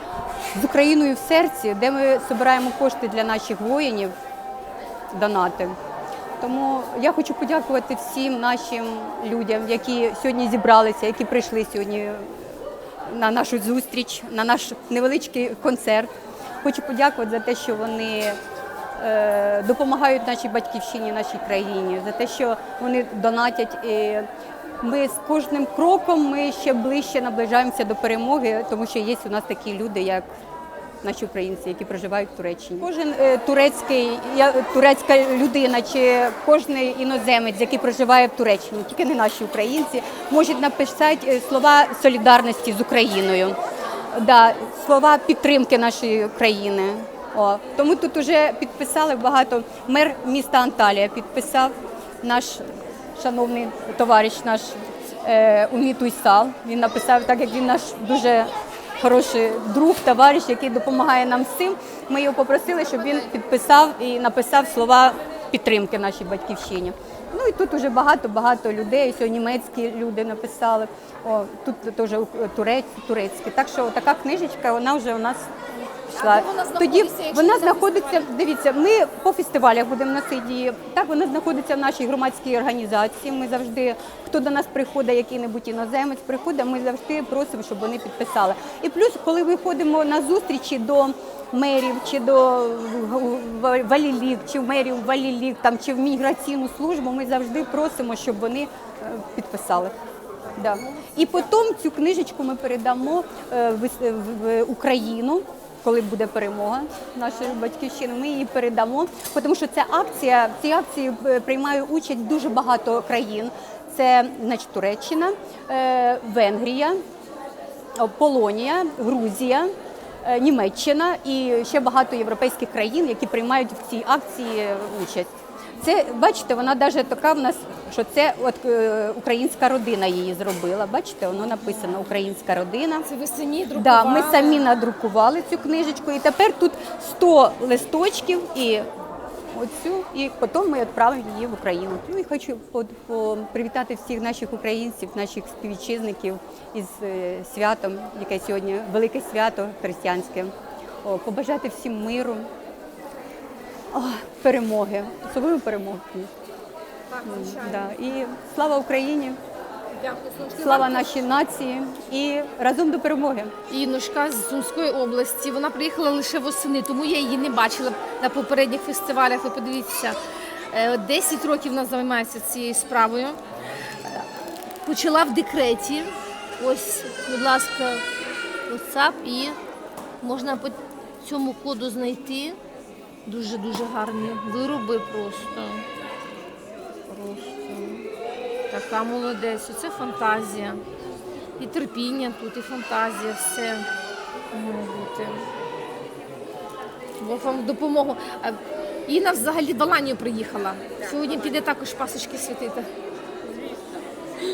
з Україною в серці, де ми збираємо кошти для наших воїнів, донати. Тому я хочу подякувати всім нашим людям, які сьогодні зібралися, які прийшли сьогодні на нашу зустріч, на наш невеличкий концерт. Хочу подякувати за те, що вони допомагають нашій батьківщині, нашій країні, за те, що вони донатять. І ми з кожним кроком ми ще ближче наближаємося до перемоги, тому що є у нас такі люди, як наші українці, які проживають в Туреччині. Кожен е, турецький, я- турецька людина чи кожен іноземець, який проживає в Туреччині, тільки не наші українці, можуть написати е, слова солідарності з Україною, да, слова підтримки нашої країни. О, тому тут вже підписали багато. Мер міста Анталія підписав наш шановний товариш, наш е, Уміт Уйсал. Він написав, так як він наш дуже хороший друг, товариш, який допомагає нам з цим. Ми його попросили, щоб він підписав і написав слова підтримки нашій батьківщині. Ну і тут вже багато-багато людей. Ось німецькі люди написали. О, тут теж турець, турецькі. Так що така книжечка, вона вже у нас вона Тоді вона знаходиться. Дивіться, ми по фестивалях будемо носити її. Так, вона знаходиться в нашій громадській організації. Ми завжди, хто до нас приходить, який-небудь іноземець приходить, ми завжди просимо, щоб вони підписали. І плюс, коли виходимо на зустрічі до мерів чи до валілік, чи в мерів валілік, там чи в міграційну службу, ми завжди просимо, щоб вони е, підписали. Да. І потім цю книжечку ми передамо е, в Україну, коли буде перемога нашої батьківщини. Ми її передамо, тому що ця акція, в цій акції е, приймає участь дуже багато країн. Це значить, Туреччина, е, Венгрія, Полонія, Грузія, е, Німеччина і ще багато європейських країн, які приймають в цій акції участь. Це бачите, вона навіть така в нас, що це от е, українська родина її зробила. Бачите, воно написано Українська родина. Це ви самі Да, ми самі надрукували цю книжечку, і тепер тут 100 листочків і оцю, і потім ми відправимо її в Україну. Ну і хочу по- по- привітати всіх наших українців, наших співвітчизників із е, святом, яке сьогодні велике свято християнське. О, побажати всім миру, о, перемоги, особливо перемоги. Так, звичайно. Да. І слава Україні, Дякую, Сонечка. слава нашій нації і разом до перемоги. Інушка з Сумської області. Вона приїхала лише восени, тому я її не бачила на попередніх фестивалях. Ви подивіться, е, 10 років вона займається цією справою. Е, Почала в декреті. Ось, будь ласка, WhatsApp і можна по цьому коду знайти. Дуже дуже гарні вироби просто. Просто. Така молодець. Оце фантазія. І терпіння тут, і фантазія, все має бути. Бог вам допомогу. Інна взагалі в Аланію приїхала. Сьогодні піде також пасочки святити.